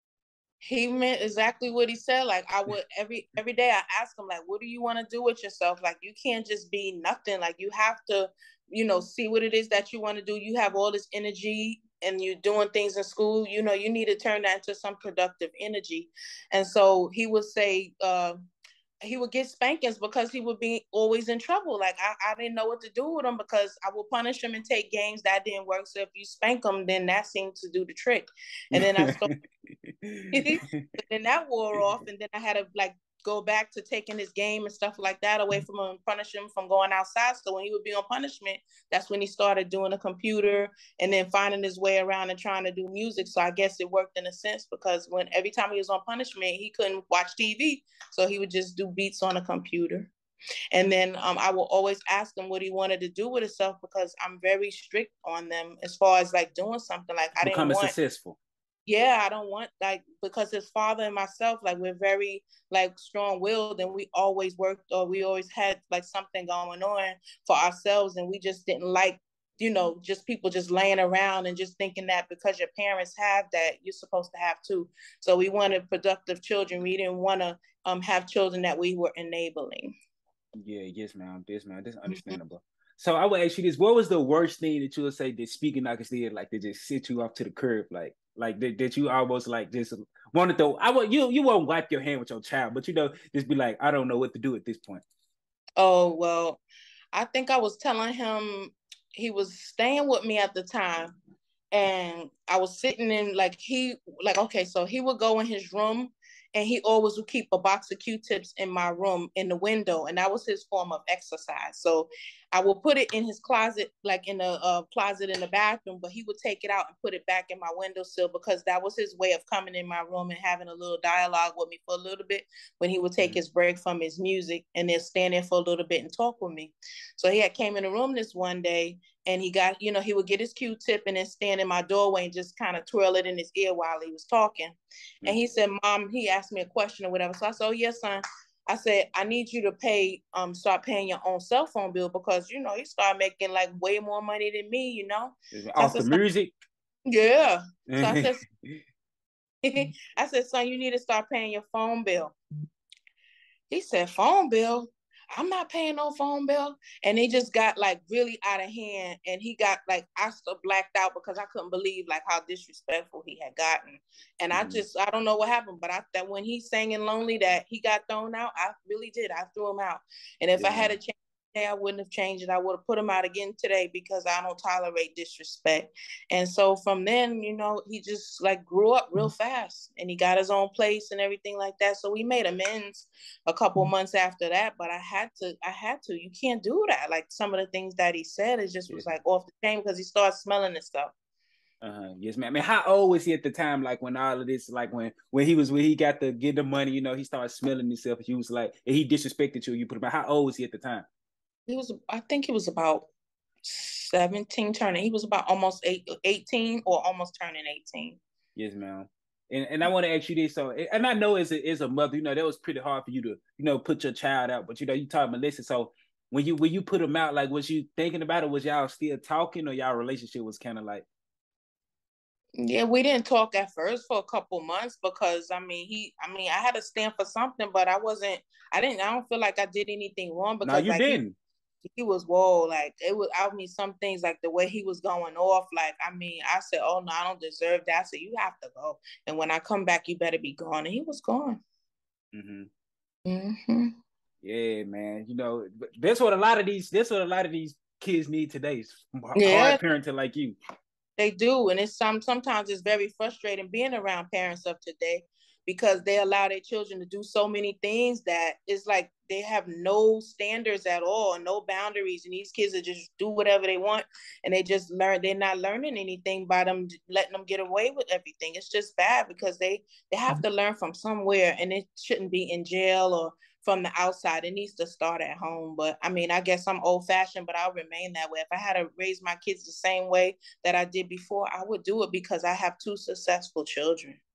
He meant exactly what he said. Like I would every every day I ask him like, what do you want to do with yourself? Like you can't just be nothing. Like you have to, you know, see what it is that you want to do. You have all this energy and you're doing things in school. You know, you need to turn that into some productive energy. And so he would say, uh, he would get spankings because he would be always in trouble. Like I, I didn't know what to do with him because I would punish him and take games that didn't work. So if you spank him, then that seemed to do the trick. And then I started, then that wore off, and then I had to like go back to taking his game and stuff like that away from him, punish him from going outside. So when he would be on punishment, that's when he started doing a computer and then finding his way around and trying to do music. So I guess it worked in a sense because when every time he was on punishment, he couldn't watch TV. So he would just do beats on a computer. And then um, I will always ask him what he wanted to do with himself because I'm very strict on them as far as like doing something like I Becoming didn't want successful yeah i don't want like because his father and myself like we're very like strong-willed and we always worked or we always had like something going on for ourselves and we just didn't like you know just people just laying around and just thinking that because your parents have that you're supposed to have too. So we wanted productive children. We didn't want to um have children that we were enabling. Yeah yes ma'am. Yes ma'am. That's understandable so I would ask you this: What was the worst thing that you would say that speaking I said, like to just sit you off to the curb, like like that, that you almost like just wanted to? I would you you won't wipe your hand with your child, but you know just be like, I don't know what to do at this point. Oh well, I think I was telling him he was staying with me at the time, and I was sitting in like he like okay, so he would go in his room and he always would keep a box of Q-tips in my room in the window, and that was his form of exercise. So I will put it in his closet, like in a, closet in the bathroom, but he would take it out and put it back in my windowsill because that was his way of coming in my room and having a little dialogue with me for a little bit when he would take mm-hmm. his break from his music and then stand there for a little bit and talk with me. So he had came in the room this one day and he got, you know, he would get his Q-tip and then stand in my doorway and just kind of twirl it in his ear while he was talking. Mm-hmm. And he said, Mom, he asked me a question or whatever. So I said, Oh, yes, son. I said, I need you to pay, um, start paying your own cell phone bill because you know you start making like way more money than me, you know. Off the music. Yeah. So I said, I said, son, you need to start paying your phone bill. He said, phone bill. I'm not paying no phone bill. And it just got like really out of hand. And he got like, I still blacked out because I couldn't believe like how disrespectful he had gotten. And mm-hmm. I just, I don't know what happened, but I that when he sang in Lonely that he got thrown out, I really did. I threw him out. And if yeah. I had a chance I wouldn't have changed it. I would have put him out again today because I don't tolerate disrespect. And so from then, you know, he just like grew up real fast and he got his own place and everything like that. So we made amends a couple months after that. But I had to, I had to. You can't do that. Like some of the things that he said, it just was like off the chain because he started smelling this stuff. Uh-huh. Yes, man. I mean, how old was he at the time? Like when all of this, like when when he was when he got to get the money, you know, he started smelling himself. He was like, he disrespected you. You put him. How old was he at the time? He was I think he was about 17 turning. He was about almost eight, 18 or almost turning 18. Yes, ma'am. And and I want to ask you this. So, and I know as a as a mother, you know, that was pretty hard for you to, you know, put your child out. But you know, you taught Melissa. So when you when you put him out, like was you thinking about it? Was y'all still talking, or y'all relationship was kind of like? Yeah, we didn't talk at first for a couple months because I mean he I mean I had to stand for something, but I wasn't I didn't I don't feel like I did anything wrong because no, you like, didn't. He, he was whoa, like it was. I mean, some things like the way he was going off. Like, I mean, I said, "Oh no, I don't deserve that." I said, "You have to go, and when I come back, you better be gone." And he was gone. Mm-hmm. Mm-hmm. Yeah, man. You know, that's what a lot of these. That's what a lot of these kids need today. Yeah. Hard parenting like you. They do, and it's some. Sometimes it's very frustrating being around parents of today because they allow their children to do so many things that it's like they have no standards at all, no boundaries, and these kids are just do whatever they want, and they just learn. They're not learning anything by them letting them get away with everything. It's just bad because they they have to learn from somewhere, and it shouldn't be in jail or from the outside. It needs to start at home. But I mean, I guess I'm old fashioned, but I'll remain that way. If I had to raise my kids the same way that I did before, I would do it because I have two successful children.